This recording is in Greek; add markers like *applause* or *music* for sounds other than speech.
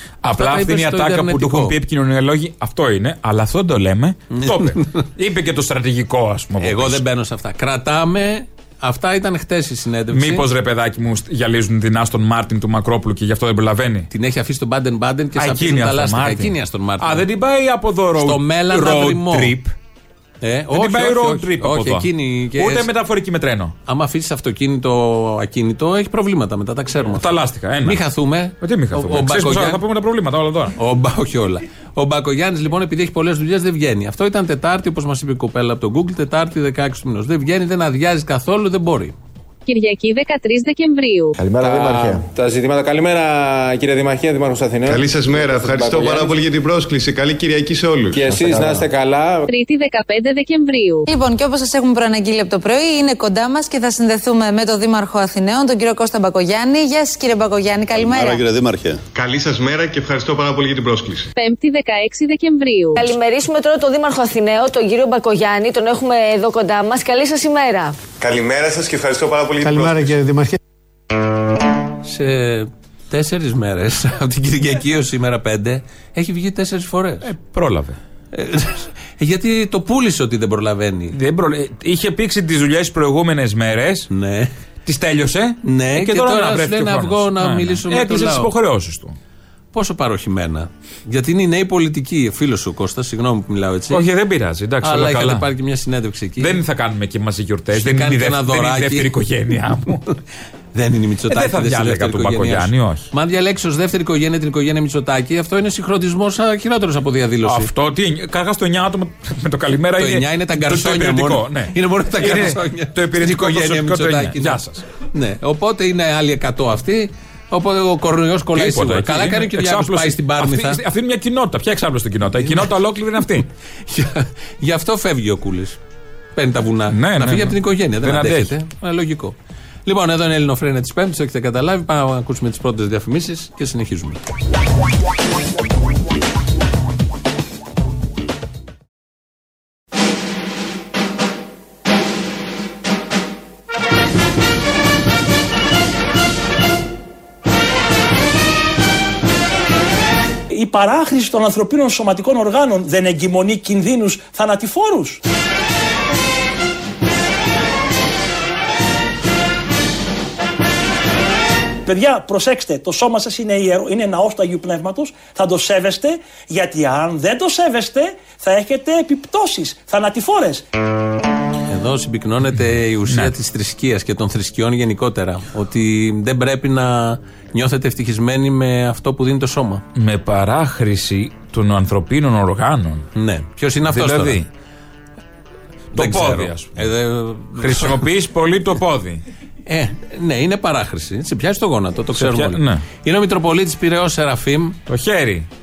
Απλά τα αυτή είπες είναι η στο ατάκα που του ιντερνετικό. έχουν πει επικοινωνιολόγοι. Αυτό είναι, αλλά αυτό δεν το λέμε. το είπε. *laughs* είπε και το στρατηγικό, ας πούμε. από Εγώ πίσω. δεν μπαίνω σε αυτά. Κρατάμε. Αυτά ήταν χτες η συνέντευξη. Μήπως ρε παιδάκι μου γυαλίζουν την Άστον Μάρτιν του Μακρόπουλου και γι' αυτό δεν προλαβαίνει; Την έχει αφήσει τον Μπάντεν Μπάντεν και Α, σαπίζουν εκείνη τα Aston λάστιχα. Martin. Εκείνη η Αστον Μάρτιν. Α, δεν την πάει από εδώ road, Στο μέλλον θα road βρει trip. Ε, Δεν όχι, την πάει όχι, road όχι, trip από όχι, εδώ. εκείνη και Ούτε εσύ- μεταφορική με τρένο. Άμα αφήσεις αυτοκίνητο ακίνητο, έχει προβλήματα μετά, τα ξέρουμε. Τα λάστιχα, ένα. Μην χαθούμε. Ε, τι μην χαθούμε. Ο, ο Ξέρεις πόσα Μπακογιάννη- θα πούμε τα προβλήματα όλα τώρα. ο, Μπα- όχι όλα. Ο Μπακογιάννης λοιπόν, επειδή έχει πολλές δουλειές, δεν βγαίνει. Αυτό ήταν Τετάρτη, όπως μας είπε η κοπέλα από το Google, Τετάρτη 16 του μηνός. Δεν βγαίνει, δεν αδειάζει καθόλου, δεν μπορεί. Κυριακή 13 Δεκεμβρίου. Καλημέρα, Δήμαρχε. Τα ζητήματα. Καλημέρα, κύριε Δημαρχέ, Δήμαρχο Αθηναίων. Καλή σας μέρα. Ευχαριστώ πάρα πολύ για την πρόσκληση. Καλή Κυριακή σε όλους. Και εσείς να είστε καλά. Τρίτη 15 Δεκεμβρίου. Λοιπόν, και όπως σας έχουμε προαναγγείλει από το πρωί, είναι κοντά μας και θα συνδεθούμε με τον Δήμαρχο Αθηναίων, τον κύριο Κώστα Μπακογιάννη. Γεια σας, κύριε Μπακογιάννη, καλημέρα. κύριε Δήμαρχε. Καλή σας μέρα και ευχαριστώ πάρα πολύ για την πρόσκληση. Πέμπτη 16 Δεκεμβρίου. Καλημερίσουμε τώρα τον Δήμαρχο Αθηναίο, τον κύριο Μπακογιάννη. Τον έχουμε εδώ κοντά μας. Καλή σας ημέρα. Καλημέρα σας και ευχαριστώ πάρα πολύ για την Καλημέρα πρόσκληση. κύριε Δημαρχέ. Σε τέσσερις μέρες, *laughs* από την Κυριακή έως σήμερα πέντε, έχει βγει τέσσερις φορές. Ε, πρόλαβε. γιατί το πούλησε ότι δεν προλαβαίνει. Δεν προλα- ε, Είχε πήξει τις δουλειές τις προηγούμενες μέρες. Ναι. Τις τέλειωσε. Ναι, ε, και τώρα να σου βρέθηκε λέει ο να χρόνος. βγω να μιλήσω με τον Έκλεισε τις λαό. υποχρεώσει του. Πόσο παροχημένα. Γιατί είναι οι νέοι πολιτικοί. Φίλος σου Κώστας, συγγνώμη που μιλάω έτσι. Όχι, δεν πειράζει. Εντάξει, Αλλά όλα είχατε καλά. πάρει και μια συνέντευξη εκεί. Δεν θα κάνουμε και μαζί γιορτές. Σου Δεν είναι η κάνει και δεύτερη, ένα δεν είναι η δωράκι. δεύτερη οικογένειά μου. *laughs* Δεν είναι η Μητσοτάκη. Ε, δεν θα είναι στη διάλεγα δεύτερη του οικογένειά Μπακογιάννη, σου. όχι. Μα αν διαλέξει ως δεύτερη οικογένεια την οικογένεια Μητσοτάκη, αυτό είναι συγχρονισμός χειρότερος από διαδήλωση. Αυτό τι. Καταρχά το 9 άτομο με το καλημέρα Το είναι. 9 είναι τα το- γκαρσόνια Το υπηρετικό, μόνο. ναι. Είναι μόνο τα Είναι γκαρσόνια. Το υπηρετικό Στην προσωπικό το 9. Μητσοτάκη, Γεια ναι. σας. Ναι, οπότε είναι άλλοι 100 αυτοί. Οπότε ο κορονοϊός κολλάει σίγουρα. Καλά κάνει και ο Κυριάκος πάει στην Πάρμηθα. Αυτή, αυτή είναι μια κοινότητα. Ποια εξάπλωση στην κοινότητα; Η κοινότητα ολόκληρη είναι αυτή. *laughs* Γι' αυτό φεύγει ο Κούλης. Παίρνει τα βουνά. Ναι, να ναι, φύγει ναι. από την οικογένεια. Δεν, Δεν αντέχεται. αντέχει. Ε, λογικό. Λοιπόν, εδώ είναι η Ελληνοφρένια της Πέμπτης, το έχετε καταλάβει. Πάμε να ακούσουμε τις πρώτες διαφημίσεις και συνεχίζουμε. Παράχρηση των ανθρωπίνων σωματικών οργάνων δεν εγκυμονεί κινδύνους θανατηφόρους. Παιδιά, προσέξτε, το σώμα σας είναι, ιερο, είναι ναός του Αγίου Πνεύματος, θα το σέβεστε, γιατί αν δεν το σέβεστε, θα έχετε επιπτώσεις θανατηφόρες. Εδώ συμπυκνώνεται η ουσία Ναι. της θρησκείας και των θρησκειών γενικότερα. Ότι δεν πρέπει να νιώθετε ευτυχισμένοι με αυτό που δίνει το σώμα. Με παράχρηση των ανθρωπίνων οργάνων. Ναι. Ποιος είναι αυτός δηλαδή, τώρα; Το Δεν πόδι, ξέρω. ας πούμε. Ε, δε- Χρησιμοποιείς πολύ το πόδι. Ε, ναι, είναι παράχρηση. Σε πιάσει το γόνατο, το ξέρουμε πια- όλοι. ναι. Είναι ο Μητροπολίτης Πυραιός Σεραφείμ. Το χέρι.